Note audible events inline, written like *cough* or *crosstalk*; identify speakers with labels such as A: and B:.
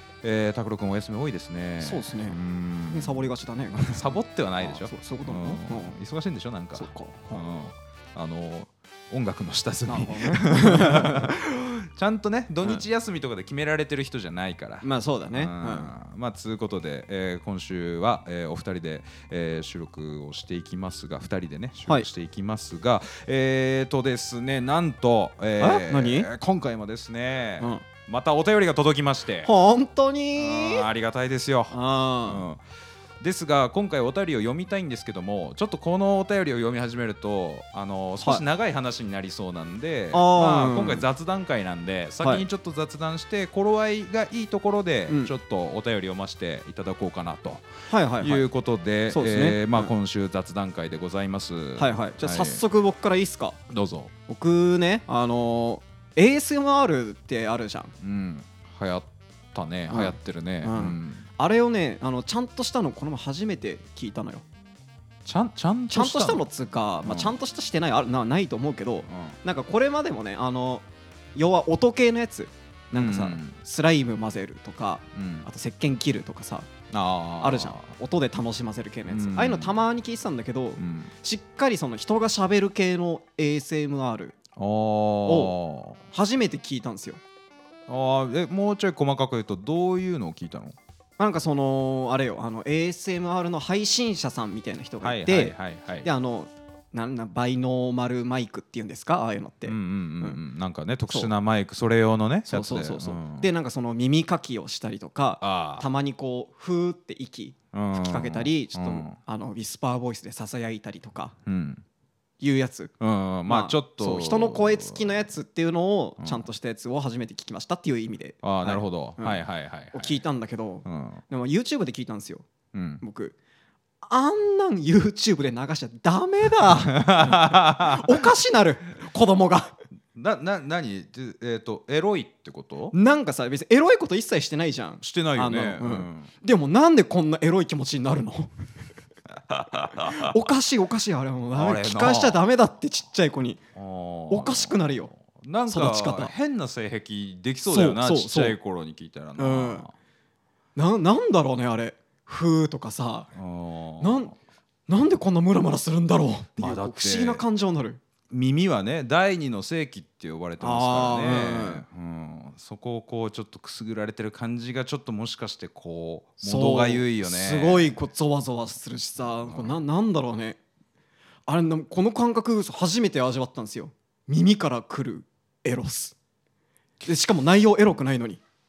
A: えー拓郎くんお休み多いですね
B: そうですね
A: ん
B: サボりがちだね。
A: サボってはないでしょ
B: あそうそういうことなの
A: ん
B: うん
A: 忙しいんでしょなんか
B: そうか。
A: うんあの音楽の下積
B: なる
A: み
B: ほどね。 *laughs*
A: ちゃんとね土日休みとかで決められてる人じゃないから、
B: まあそうだ
A: う
B: ね。うんん
A: まあつうことで、えー今週は、えーお二人で、えー収録をしていきますが二人でね収
B: は
A: 録
B: い
A: していきますが、えーとですねなんと、えー
B: え何
A: 今回もですね、
B: うん。
A: またお便りが届きまして
B: 本当
A: う
B: に
A: ん。ありがたいですよ。
B: あ
A: うんですが今回お便りを読みたいんですけどもちょっとこのお便りを読み始めるとあの少
B: は
A: し
B: い
A: 長い話になりそうなんで、
B: あー
A: まあ、今回雑談会なんで先にちょっと雑談して頃合いがいいところで
B: うん
A: ちょっとお便り読ませていただこうかなと
B: あ。はいはいいは
A: う
B: い。
A: ことで,、
B: そうですね
A: えーまあ、
B: うん
A: 今週雑談会でございます。
B: はいはい。じゃあ早速僕からいいっすか。
A: どうぞ、
B: 僕ね、あのー ASMR ってあるじゃん。
A: うん、流行ったね
B: うん
A: 流行ってるね、
B: うん
A: うん
B: あれをね、あのちゃんとしたのこの前初めて聞いたのよ。
A: ちゃんちゃん
B: ちゃ
A: と
B: ん
A: した
B: としたのっつうか、
A: う
B: まあ
A: ん
B: ちゃんとしたしてないあなないと思うけ
A: う
B: ど、
A: ん
B: なんかこれまでもね、あの要は音系のやつ。なんか
A: う
B: さ
A: ん、
B: スライム混ぜるとか、
A: うん
B: あと石鹸切るとかさ
A: あー
B: あるじゃん音で楽しませる系のやつ、
A: うん
B: ああいうのたまに聞いてたんだけ
A: う
B: ど、
A: ん
B: しっかりその人がしゃべる系の ASMR
A: あ
B: 初めて聞いたんですよ
A: あーえもうちょい細かく言うとどういうのを聞いたの
B: なんかそのあれよあの ASMR の配信者さんみたいな人がいて、
A: はいはい
B: であのなんなんバイノーマルマイクっていうんですかああいうのって、
A: うんうんうんうんなんかね特殊なマイクそれ用のね
B: そうそう
A: やつで
B: そうそう、
A: ん
B: でなんかその耳かきをしたりとか
A: あ
B: たまにこうふーって息
A: ま
B: 吹きかけたりちょっと、
A: うん
B: あのウィスパーボイスでささやいたりとか
A: うん
B: いうやつ
A: うんうんまあちょっ
B: そ
A: と
B: う人の声付きのやつっていうのを
A: うん
B: ちゃんとしたやつを初めて聞きましたっていう意味で、
A: ああなる
B: は
A: ほど
B: うん
A: はいはいはいはい
B: いを聞いたんだけど、
A: うん
B: でも YouTube で聞いたんですよ
A: うん *laughs*
B: 僕あんなん YouTube で流しちゃダメだ *laughs* おかしなる子供が
A: なな何ってえっとエロいってこと
B: なんかさ別にエロいこと一切してないじゃん
A: してないよね
B: あのうん
A: うん
B: でもなんでこんなエロい気持ちにな
A: *laughs*
B: るのおかしいおかしいあれはもうダ
A: あれ
B: メ
A: な
B: 聞かしちゃダメだってちっちゃい子に
A: お
B: おかしくなるよ
A: なん
B: 育ち
A: か
B: 方
A: 変な性癖できそうだよな
B: そう
A: ち
B: そう
A: っちゃい頃に聞いたら
B: う
A: なん
B: ななんだろうねあれ「ふー」とかさ
A: な
B: なんなんでこんなムラムラするんだろうってい
A: まあ
B: う
A: だ
B: 不
A: って
B: 思議な感情になる
A: 耳はね第二の世紀って呼ばれてますからね
B: あ、
A: うんそこをこうちょっとくすぐられてる感じがちょっともしかしてこう
B: そう
A: もどがゆいよね
B: すごいこうゾワゾワするしさこれななんだろうねあれなこの感覚初めて味わったんですよ耳からくるエロスでしかも内容エロくないのに